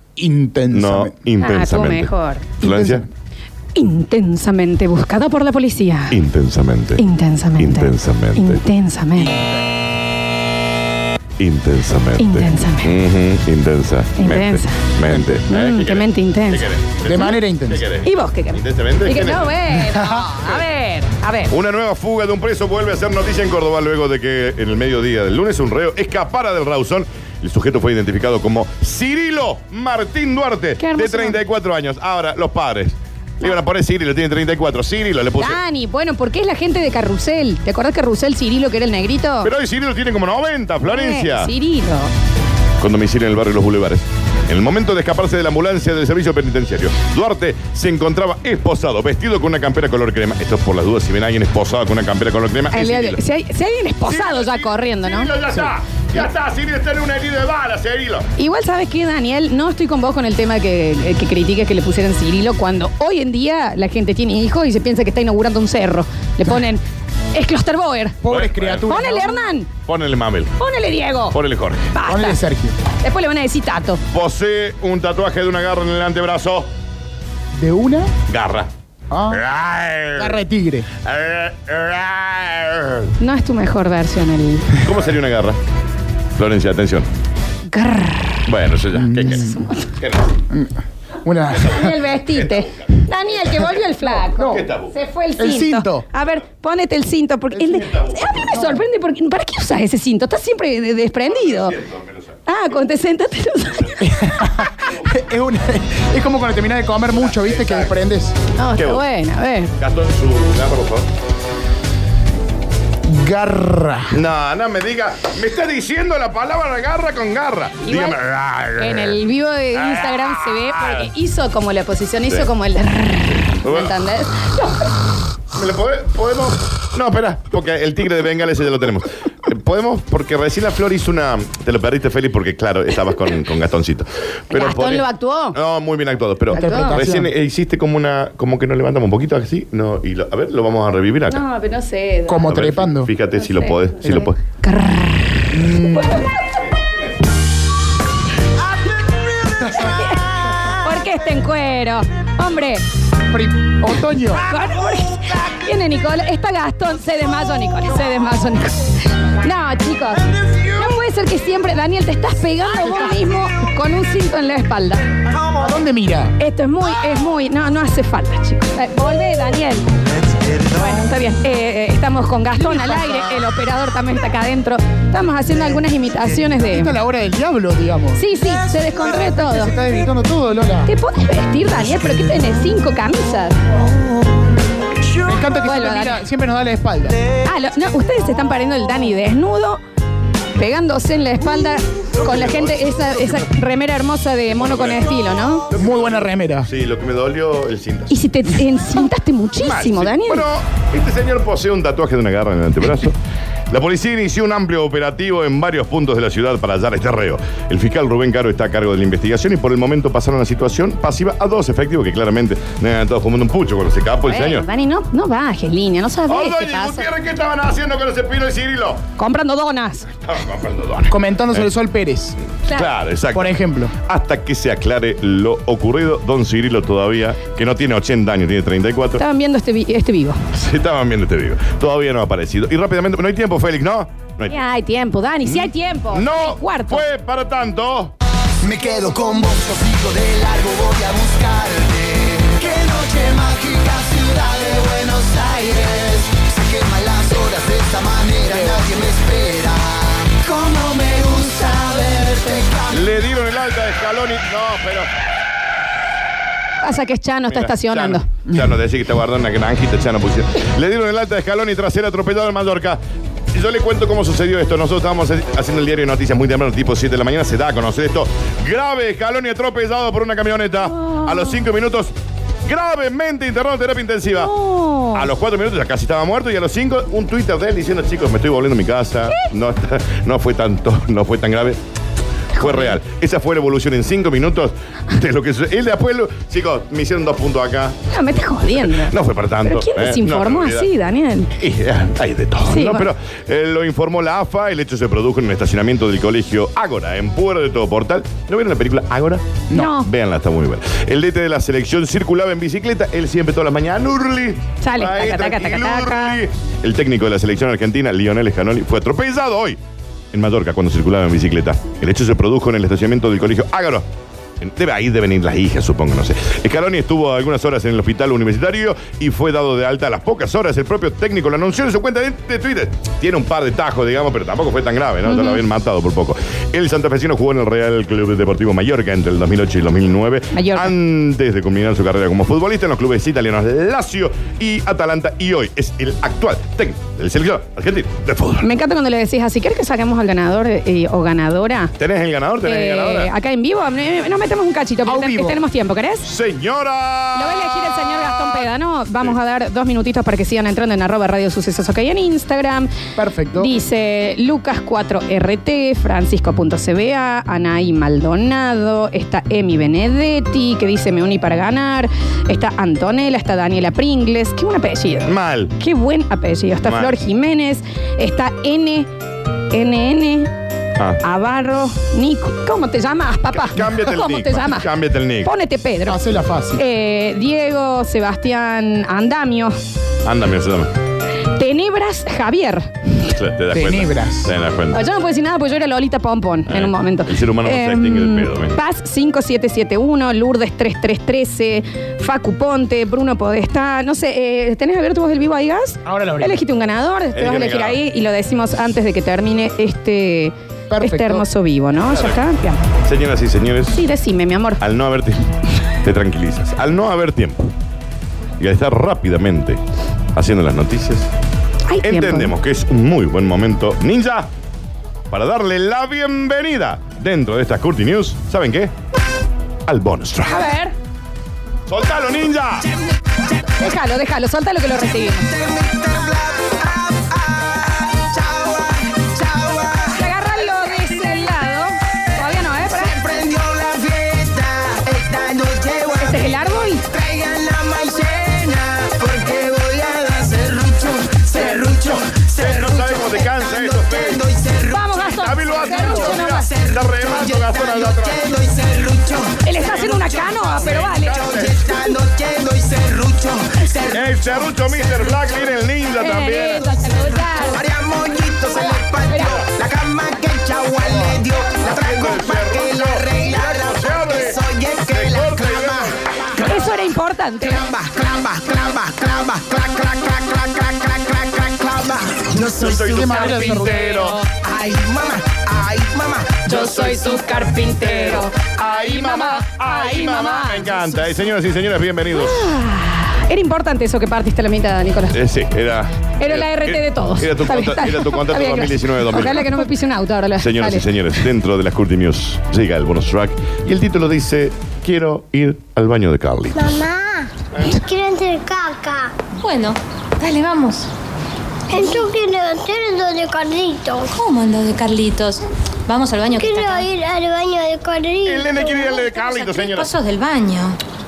No, Intensamente. intensamente. Ah, estuvo mejor. Florencia, Intensamente buscada por la policía. intensamente. Intensamente. Intensamente. Intensamente. Intensamente. Intensamente. Ujú, Intensa. Intensa. Mente. ¿Eh? Mm, ¿Qué qué querés? mente intensa. ¿Qué querés? De manera ¿Qué intensa. querés? ¿Y vos qué querés? Intensamente, Y que ¿quién es? no, bueno. A ver, a ver. Una nueva fuga de un preso vuelve a ser noticia en Córdoba luego de que en el mediodía del lunes un reo escapara del Rausón. El sujeto fue identificado como Cirilo Martín Duarte, Qué de hermoso 34 años. Ahora, los padres. Le iban a poner Cirilo, tiene 34. Cirilo le puse. Dani, bueno, ¿por qué es la gente de Carrusel? ¿Te acordás Carrusel Cirilo, que era el negrito? Pero hoy Cirilo tiene como 90, Florencia. Eh, Cirilo. con domicilio en el barrio Los Bulevares. En el momento de escaparse de la ambulancia del servicio penitenciario, Duarte se encontraba esposado, vestido con una campera color crema. Esto es por las dudas, si ven a alguien esposado con una campera color crema. El es día Ah, de- Cirilo. si, hay, si hay alguien esposado Cirilo, ya Cirilo, corriendo, ¿no? Cirilo, ya está. Ya está, Cirilo está en una herida de eh, bala, Cirilo. Igual sabes que, Daniel, no estoy con vos con el tema que, eh, que critiques que le pusieran Cirilo cuando hoy en día la gente tiene hijos y se piensa que está inaugurando un cerro. Le ponen, es Klosterboer. Pobres Bueno, criaturas. Ponele ¿no? Hernán, Ponele Mabel, ponele Diego. ponele Jorge. Basta. Ponele Sergio. Después le van a decir Tato. Posee un tatuaje de una garra en el antebrazo. De una. Garra. Ah, garra de Garra. tigre. No es tu mejor versión el... ¿Cómo sería una garra? Florencia, atención. Grrr. Bueno, eso ya. Mm. ¿Qué querés? ¿Qué querés? Una. Y el vestite. Daniel, que volvió el flaco. ¿Qué tabú? Se fue el cinto. El cinto. A mí ponete el cinto. Porque el de- a mí me sorprende porque. ¿Para qué usas ese cinto? Estás siempre de- desprendido. Ah, cuando te sentas te lo sacas. es, una- es como cuando terminas de comer mucho, ¿viste? Que desprendes. No, Qué está bueno. bueno, a ver. Gastón, su garra, por favor. Garra. No, no me diga. Me está diciendo la palabra garra con garra. ah, Igual, en el vivo de Instagram se ve porque hizo como la posición, hizo Sí. como el. ¿Me entendés? ¿Me lo pode- podemos? No, espera, porque el tigre de Bengala ese ya lo tenemos. Eh, Podemos, porque recién la Flor hizo una. Te lo perdiste, Félix, porque claro, estabas con, con Gastoncito. ¿Gastón pone- lo actuó? No, muy bien actuado, pero Actuó. recién eh, hiciste como una. Como que nos levantamos un poquito así. No, y lo- a ver, lo vamos a revivir acá. No, pero no sé. Como A ver, trepando. Fíjate No si lo sé. podés, si lo podés. ¿Por qué está este en cuero? Hombre. Pri- Otoño. Viene Nicolás, está Gastón, se desmayó Nicolás, se desmayó Nicolás. No, chicos, no puede ser que siempre, Daniel, te estás pegando vos mismo con un cinto en la espalda. ¿A dónde mira? Esto es muy, es muy, no, no hace falta, chicos. Eh, volvé, Daniel. Bueno, está bien. Eh, eh, estamos con Gastón al aire, el operador también está acá adentro. Estamos haciendo algunas imitaciones Esta es de... la hora del diablo, digamos. Sí, sí, se descontrola todo. Se está evitando todo, Lola. ¿Te podés vestir, Daniel? ¿Pero qué tenés? ¿Cinco camisas? Me encanta que Vuelva, siempre, Dani. mira- siempre nos da la espalda. Ah, lo- no, ustedes se están pariendo el Dani desnudo, pegándose en la espalda con la gente, esa, esa remera hermosa de mono con estilo, ¿no? Muy buena remera. Sí, lo que me dolió el cinto. Y si te encintaste muchísimo, Mal, sí. Daniel. Bueno, este señor posee un tatuaje de una garra en el antebrazo. La policía inició un amplio operativo en varios puntos de la ciudad para hallar este reo. El fiscal Rubén Caro está a cargo de la investigación y por el momento pasaron la situación pasiva a dos efectivos que claramente no eran todos fumando un pucho cuando se escapó el Bueno, pues, señor. Oh, Dani, no, no bajes línea, no sabes Ordóñez qué pasa. Gutiérrez, ¿qué estaban haciendo con ese pino y Cirilo? Comprando donas. Estaban comprando donas. Comentando Eh. sobre Sol Pérez, Claro. Claro, exacto. por ejemplo. Hasta que se aclare lo ocurrido, don Cirilo todavía, que no tiene 80 años, tiene 34, Estaban viendo este, vi- este vivo. se estaban viendo este video. Todavía no ha aparecido. Y rápidamente, no hay tiempo, Félix, ¿no? No hay Sí hay tiempo, Dani, sí hay tiempo. Mm. No Hay cuarto. fue para tanto. Me quedo con vos, yo sigo de largo, voy a buscarte. Qué noche mágica, ciudad de Buenos Aires. Se queman las horas de esta manera, nadie me espera. Cómo me gusta verte caminar. Le dieron el alta de escalón y. No, pero. Pasa que Chano está estacionando. Chano, Chano, decía que está guardando una granjita, Chano pusieron. Le dieron el alta de escalón y tras ser atropellado en Mallorca. Yo le cuento cómo sucedió esto. Nosotros estábamos haciendo el diario de noticias muy temprano, tipo 7 de la mañana. Se da a conocer esto. Grave escalón y atropellado por una camioneta. A los 5 minutos, gravemente internado en terapia intensiva. No. A los 4 minutos ya casi estaba muerto y a los 5 un Twitter de él diciendo, chicos, me estoy volviendo a mi casa. No, está- no fue tanto, no fue tan grave. fue real. Esa fue la evolución en cinco minutos de lo que sucedió. El de Apuelo, chicos, me hicieron dos puntos acá. No, me estás jodiendo. No fue para tanto. ¿Pero quién eh? desinformó No, en así, realidad. Daniel? Y, eh, hay de todo. Sí, ¿no? bueno. Pero eh, lo informó la AFA, el hecho se produjo en el estacionamiento del colegio Ágora, en Puebla de Todo Portal. ¿No vieron la película Ágora? No. Véanla, está muy buena. El DT de la selección circulaba en bicicleta, él siempre todas las mañanas, Urli. Sale, Ahí, taca, taca, tranquilo, taca, taca. Urli. El técnico de la selección argentina, Lionel Escanoli, fue atropellado hoy en Mallorca cuando circulaba en bicicleta. El hecho se produjo en el estacionamiento del colegio Ágora. En- Debe, ahí deben ir las hijas, supongo, no sé. Escaloni estuvo algunas horas en el hospital universitario y fue dado de alta a las pocas horas. El propio técnico lo anunció en su cuenta de, de Twitter. Tiene un par de tajos, digamos, pero tampoco fue tan grave, ¿no? Ya lo habían matado por poco. El santafesino jugó en el Real Club Deportivo Mallorca entre el 2008 y el 2009. Mallorca. Antes de culminar su carrera como futbolista en los clubes italianos Lazio y Atalanta. Y hoy es el actual técnico del selección argentino de fútbol. Me encanta cuando le decís así, ¿quieres que saquemos al ganador eh, o ganadora? ¿Tenés el ganador? ¿Tenés Eh, el ganador? acá en vivo, eh, nos metemos un cachito, Au porque ten- vivo. Ah. tenemos tiempo, ¿querés? Señora. Lo va a elegir el señor Gastón Pedano. Vamos Sí. a dar dos minutitos para que sigan entrando en arroba radio sucesos ok en Instagram. Perfecto. Dice Lucas4RT, Francisco.cba, Anaí Maldonado, está Emi Benedetti, que dice me uní para ganar, está Antonella, está Daniela Pringles, qué buen apellido. Mal. Qué buen apellido. Está Mal. Flor Jiménez, está N, NN, Ah. Abarro, Nico. ¿Cómo te llamas, papá? C- cámbiate el ¿Cómo nick, te ma- llamas? cámbiate el nick. Pónete Pedro. Hace la fácil. Eh, Diego, Sebastián Andamio, Anda, mira, se llama. Tenebras Javier. Te das cuenta. Tenebras. Te das cuenta. Ah, Yo no puedo decir nada porque yo era Lolita Pompón Eh, en un momento. Em, el ser humano no se extingue del pedo, ¿ves? Paz 5771, Lourdes 3313, Facu Ponte, Bruno Podestá. No sé, eh, ¿tenés abierto vos el vivo ahí, Gas? Ahora lo abrimos. Elegiste un ganador, te Elegí vas a un elegir ganador. ahí y lo decimos antes de que termine este, Perfecto. este hermoso vivo, ¿no? ¿Ya está? Bien. Señoras y señores, Sí, decime, mi amor. al no haber tiempo, te tranquilizas. Al no haber tiempo y al estar rápidamente haciendo las noticias, Hay tiempo. entendemos que es un muy buen momento, ninja, para darle la bienvenida dentro de estas Curti News. ¿Saben qué? Al bonus A track. ver, ¡Soltalo, ninja! déjalo, déjalo, suéltalo que lo recibimos. Agárralo de ese lado. Todavía no, ¿eh? Pará. Prendió la fiesta, esta noche voy a Este es el árbol. Traigan la maicena porque voy a dar serrucho, serrucho, No serrucho. sabemos de cansa esto, Te Fede. doy serrucho, Vamos, Gastón. David lo hace Serrucho mucho. nomás. Está remando Gastón allá atrás. te doy serrucho. Él está haciendo una canoa, pero vale. Esta noche doy serrucho, serrucho. El serrucho Mr. Black, miren el ninja Eh, también. saludar. Varias moñitos en el Mira. patio. La cama que el chaguán le dio. La traigo pa' que la arreglara. Porque soy el que la clama. ¿eh? Eso era importante. Clava, clava, clava, clava, clac, clac, clac, clac, clac, clac, clac, clac, clava. Yo soy Soy su tu manera eh, de carpintero. Ay, mamá, ay, mamá. Yo soy su carpintero. Ahí mamá, ahí mamá. Me encanta. Eh, señoras y señores, bienvenidos. Ah. Era importante eso que partiste la mitad, Nicolás. Eh, sí, era. Era la RT de todos. Era tu, Está bien, conta- está era tu bien. contrato Está bien, gracias. 2019-2020. Ojalá que no me pise un auto ahora. Señoras Dale. y señores, dentro de las Curti News llega el bonus track y el título dice: Quiero ir al baño de Carly. Mamá, quiero hacer caca. Bueno, dale, vamos. Yo quiero hacer lo de Carlitos. ¿Cómo lo de Carlitos? Vamos al baño. que está Quiero acá. ir al baño de El nene quiere ir al Carlitos. de Carlitos, señora. Pasos del baño.